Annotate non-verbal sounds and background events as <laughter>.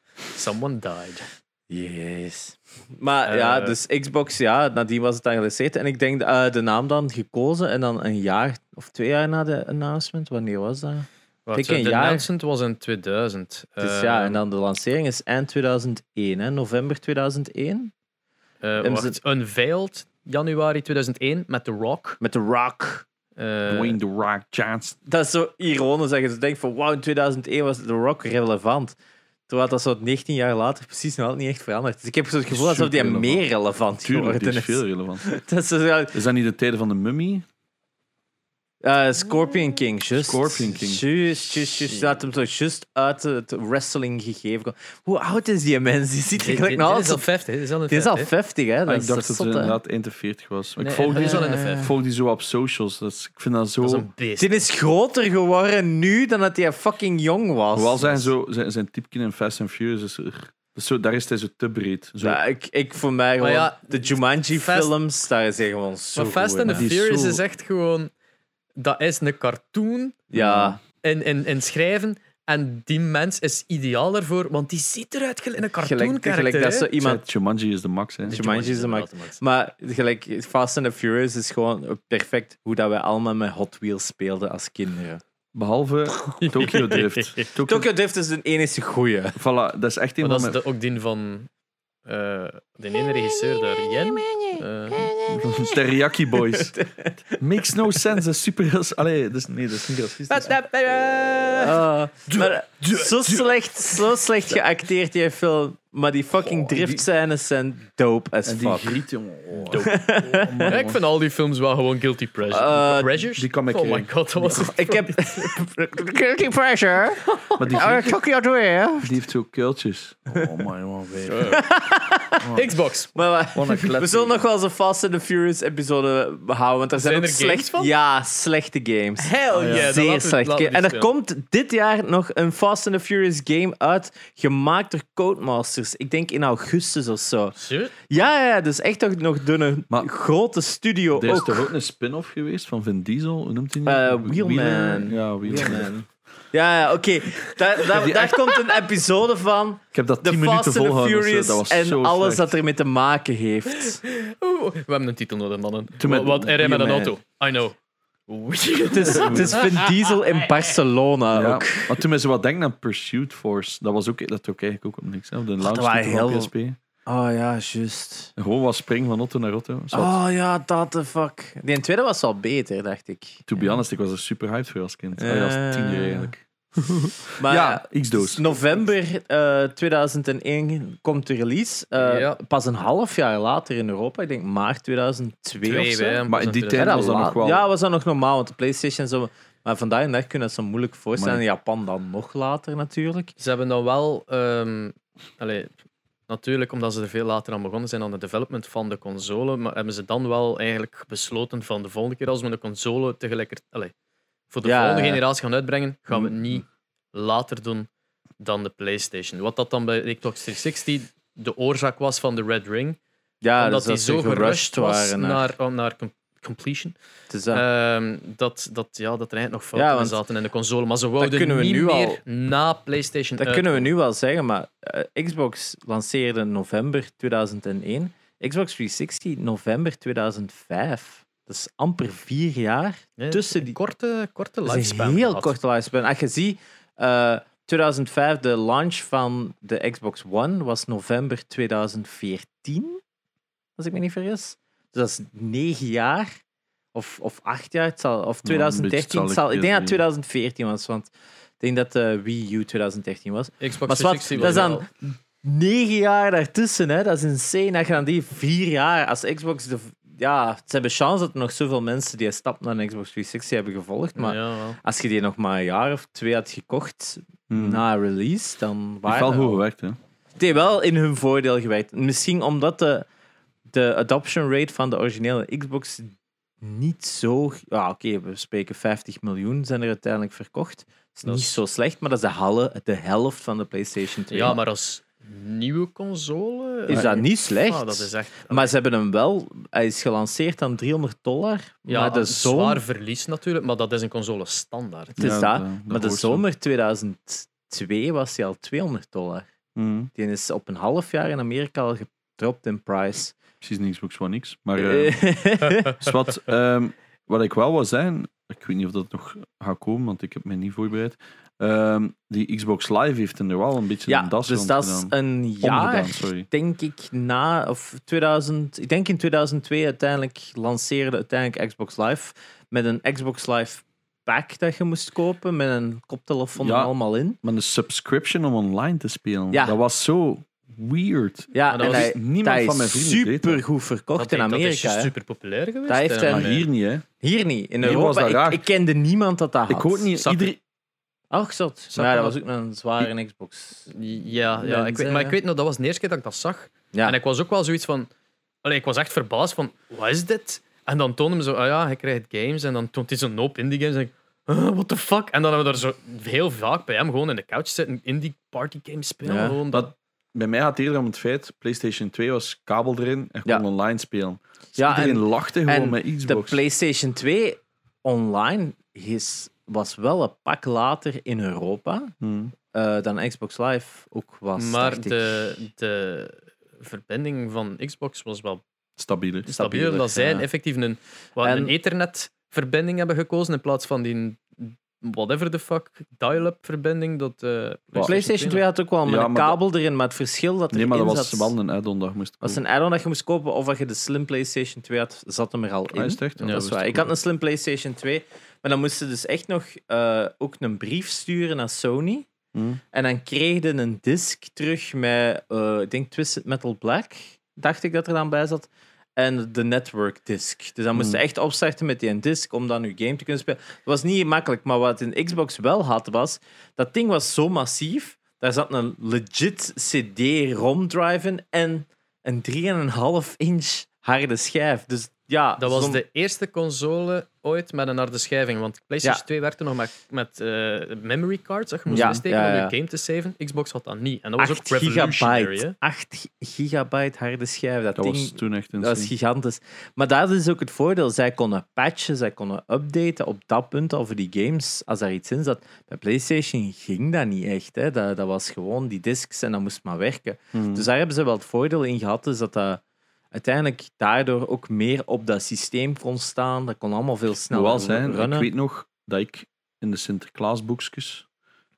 Someone died. Yes. Maar Eh. ja, dus Xbox, ja, nadien was het dan gelanceerd. En ik denk eh, de naam dan gekozen en dan een jaar of twee jaar na de announcement, wanneer was dat? Wat, Ik de een jaar. announcement was in 2000. Dus Eh, ja, en dan de lancering is eind 2001, hè? november 2001. eh, en wacht, Unveiled januari 2001 met The Rock. Met The Rock. Eh, Dwayne The Rock Johnson. Dat is zo ironisch dat je zo denkt van wauw, in 2001 was The Rock relevant. Terwijl dat zo 19 jaar later precies nog altijd niet echt veranderd is. Dus ik heb zo het gevoel alsof die Superrelevant. meer relevant Tuurlijk, die geworden is is. veel <laughs> relevant. Dat is zo, Is dat niet de tijden van de mummy? eh, Scorpion King, just. Scorpion King. Juist, juist, juist. Dat hem zo juist uit het wrestling gegeven kwam. Hoe oud is die mens? Die ziet er dit- dit- gelijk nog dit is al altijd... 50. Dit is al in Die is al 50. 50, hè? Dat Ah, ik is dacht dat zot, het hè? inderdaad 41 was. Maar Nee, ik volg die die, is al in de 50. ik volg die zo op socials. Dat is- ik vind dat zo... Dat is een beest. Die is groter geworden nu dan dat hij fucking jong was. Hoewel zijn, zo, zijn, zijn typkin in Fast and Furious is er... Dus zo, daar is hij zo te breed. Zo, Ja, Nou, ik, ik voor mij gewoon... ja, de Jumanji-films, daar is hij gewoon zo Maar Fast goed and in, the hè. Die is Furious zo- is echt gewoon... Dat is een cartoon Ja, in, in, in schrijven. En die mens is ideaal daarvoor, want die ziet eruit gelijk in een cartoon gelijk, gelijk dat zo Ik zei, iemand... Jumanji is de max, hè. Jumanji is de max. Maar gelijk, Fast and the Furious is gewoon perfect hoe dat wij allemaal met Hot Wheels speelden als kinderen. <laughs> Behalve Tokyo Drift. Tokyo, Tokyo Drift is de enige <laughs> goeie. Voilà, dat is echt een Maar dat van is mijn... de, ook die van eh, de ene regisseur daar, Jen. Eh, <laughs> Teriyaki <laughs> Boys. Makes no sense. Dat is super... Allee, dat is, nee, dat is niet racistisch. Ah, maar zo slecht, zo slecht geacteerd die film. Maar die fucking driftscènes zijn dope as En die fuck. griet, jongen. Oh. <laughs> ja, ik vind al die films wel gewoon guilty pleasure. Eh, pleasures. die kan ik Oh my krijgen. god, dat was het. Ik <laughs> heb... Guilty pressure. Maar Ah, die, griet, Tokyo Drift. die heeft zo kuiltjes. Oh my god, weer. Xbox. Maar, maar- Wat een klet. we zullen nog wel eens een Fast and the Furious episode eh, houden, want er zijn, Zijn ook er slecht, games van? Ja, slechte games. Hell Ah, yeah. dan laten we- Zeer laten slecht. we die game. En er spelen. komt dit jaar nog een Fast and the Furious game uit, gemaakt door Codemasters. Ik denk in augustus of zo. Shit. Ja, ja, ja, dus echt toch nog door een Maar- grote studio Er is ook. toch ook een spin-off geweest van Vin Diesel? Hoe noemt hij die? Eh, Wheelman. Ja, Wheelman. Ja, ja, oké. Daar, <laughs> daar, die daar echt- komt een episode <laughs> van. Ik heb dat The 10 Fast minuten and the volgehouden. of zo. Furious Dat was en zo alles slecht. dat ermee te maken <laughs> heeft. Oeh, we hebben een titel nodig, mannen. Toen met- Wat, wat er met een Wheelman. auto? I know. <laughs> het, is, het is Vin Diesel in Barcelona Ja, ook. maar toen mensen wat denken aan Pursuit Force, dat was ook, dat ook eigenlijk ook op niks. Hè. De launch waren heel... Ah, heel- van PSP. Oh ja, juist. Gewoon was springen van auto naar auto. Zat. Oh ja, dat de fuck. Die tweede was wel beter, dacht ik. To be honest, ik was er super hyped voor als kind. Allee, als Eh. tiener eigenlijk. Maar ja, dus X-Doos. november eh, 2001 komt de release. Eh, Ja. Pas een half jaar later in Europa. Ik denk maart 2002 of zo. hè, Maar in die natuurlijk. tijd was dat la- nog wel... Ja, was dat nog normaal, want de PlayStation zo. Maar vandaag en dag kun je dat zo moeilijk voorstellen. Maar- In Japan dan nog later natuurlijk. Ze hebben dan wel, ehm, allee, natuurlijk omdat ze er veel later aan begonnen zijn aan de development van de console, maar hebben ze dan wel eigenlijk besloten van de volgende keer als we een console tegelijkertijd, allee, voor de Ja, volgende ja. Mm. generatie gaan uitbrengen, gaan we het niet later doen dan de PlayStation. Wat dat dan bij de Xbox 360 de oorzaak was van de Red Ring, Ja, dus omdat die dat ze zo gerushed was waren. naar, naar- oh, naar com- completion, het is dat. ehm, dat, dat, ja, dat er eigenlijk nog fouten Ja, in want zaten in de console, maar ze wouden kunnen we niet nu meer al- na PlayStation dat Eh, uit- oh. kunnen we nu wel zeggen, maar eh, Xbox lanceerde in november 2001. Xbox 360 november 2005. Dat is amper vier jaar Nee, tussen een die korte, korte Dat is lifespan. een heel gehad. korte lifespan. Als je ziet, eh, 2005, de launch van de Xbox One was november 2014. als ik me niet vergis. Dus dat is negen jaar of, of acht jaar. Het zal, of Ja, een beetje 2013. zal het ik zal, ik denk dat het eerder 2014 was, want ik denk dat de Wii U 2013 was. Xbox Maar wat, 360 dat is wel. dan negen jaar daartussen, hè? dat is insane. Dat je dan die vier jaar als Xbox. De, ja, ze hebben chance dat er nog zoveel mensen die een stap naar een Xbox 360 hebben gevolgd. Maar Ja, wel. als je die nog maar een jaar of twee had gekocht Hmm. na release, dan Die heeft waren wel er goed al- gewerkt, hè? Het heeft wel in hun voordeel gewerkt. Misschien omdat de, de adoption rate van de originele Xbox niet zo. Ja, Oké, we spreken 50 miljoen zijn er uiteindelijk verkocht. Dat is Dat niet is- zo slecht, maar dat is de, halle, de helft van de PlayStation 2. ja, maar als nieuwe console... eh, Is dat niet slecht? Ah, dat is echt... Maar ze hebben hem wel. Hij is gelanceerd aan 300 dollar. Ja, maar de een zomer, zwaar verlies natuurlijk, maar dat is een console standaard. het is dat, Ja, dat- dat maar de hoort zo. zomer 2002 was hij al 200 dollar. Hmm. Die is op een half jaar in Amerika al gedropt in price. Precies een Xbox One X. <laughs> Maar eh, dus wat, ehm, wat ik wel wil zeggen, ik weet niet of dat nog gaat komen, want ik heb me niet voorbereid. Ehm, die Xbox Live heeft er wel een beetje ja, een das dus rond dat is gedaan. een Ondergedaan, jaar, sorry. denk ik, na. Of 2000, ik denk in 2002 uiteindelijk lanceerde uiteindelijk Xbox Live. Met een Xbox Live pack dat je moest kopen. Met een koptelefoon Ja. er allemaal in. Maar een subscription om online te spelen, Ja. dat was zo weird. Ja, Maar en dat was hij, dus niemand dat van is mijn vrienden deed dat. super goed verkocht in denk- Amerika. Dat is hè. super populair geweest. Dat heeft hè. hem- Maar hier niet, hè. Hier niet. In Hier was Europa, dat raar. ik, ik kende niemand dat dat had. Ik hoor niet, Zak- ieder, Ach, zot. Zak- Maar dat was ook een zware Xbox. Ja, ja ik weet, maar ik weet nog, dat was de eerste keer dat ik dat zag. Ja. En ik was ook wel zoiets van... Allee, ik was echt verbaasd van, wat is dit? En dan toonde me zo, ah ja, hij krijgt games. En dan toont hij zo'n hoop indie games. En ik, ah, what the fuck? En dan hebben we daar zo heel vaak bij hem gewoon in de couch zitten, indie party games spelen. Ja. Gewoon, dat, Dat- bij mij gaat het eerder om het feit, PlayStation 2 was kabel erin en kon Ja. online spelen. Dus ja, Iedereen en lachte gewoon en met de Xbox. PlayStation 2 online is, was wel een pak later in Europa Hmm. eh, dan Xbox Live ook was. maar dacht ik. de, de verbinding van Xbox was wel Stabieler. stabiel. Omdat zij ja. effectief een, wat, En- een ethernet-verbinding hebben gekozen in plaats van die whatever the fuck dial-up-verbinding. Dat, eh, De PlayStation 2 had ook wel met Ja, een maar kabel erin, maar het verschil dat Nee, maar dat erin was zat, wel een add-on dat je moest was kopen. een add-on dat je moest kopen of dat je de slim PlayStation 2 had, zat hem er al in. Ah, is het echt? Ja, Oh, dat wist is waar. ik Ik had niet. een slim PlayStation 2, maar dan moesten dus echt nog eh, ook een brief sturen naar Sony. Hmm. En dan kreeg je een disc terug met, eh, ik denk, Twisted Metal Black, dacht ik dat er dan bij zat. En de network disc. Dus dan moest je Hmm. echt opstarten met die disc om dan je game te kunnen spelen. Het was niet makkelijk, maar wat een Xbox wel had was, dat ding was zo massief, daar zat een legit CD-ROM drive in en een 3,5 inch harde schijf. Dus ja, Dat was zo'n- de eerste console ooit met een harde schijving. Want PlayStation 2 werkte nog met, met eh, memory cards. Dat je moest Ja, insteken ja, om ja. je game te saven. Xbox had dat niet. En dat was ook 8 revolutionary. hè. gigabyte, 8 gigabyte harde schijf. Dat, Dat ding, was toen echt Dat is insane. gigantisch. Maar dat is ook het voordeel. Zij konden patchen, zij konden updaten op dat punt over die games als daar iets in zat. Bij PlayStation ging dat niet echt. Hè. Dat, dat was gewoon die discs en dat moest maar werken. Hmm. Dus daar hebben ze wel het voordeel in gehad, dus dat dat uiteindelijk daardoor ook meer op dat systeem kon staan. Dat kon allemaal veel Moet sneller wel zijn, Nou, runnen. ik weet nog dat ik in de Sinterklaasboekjes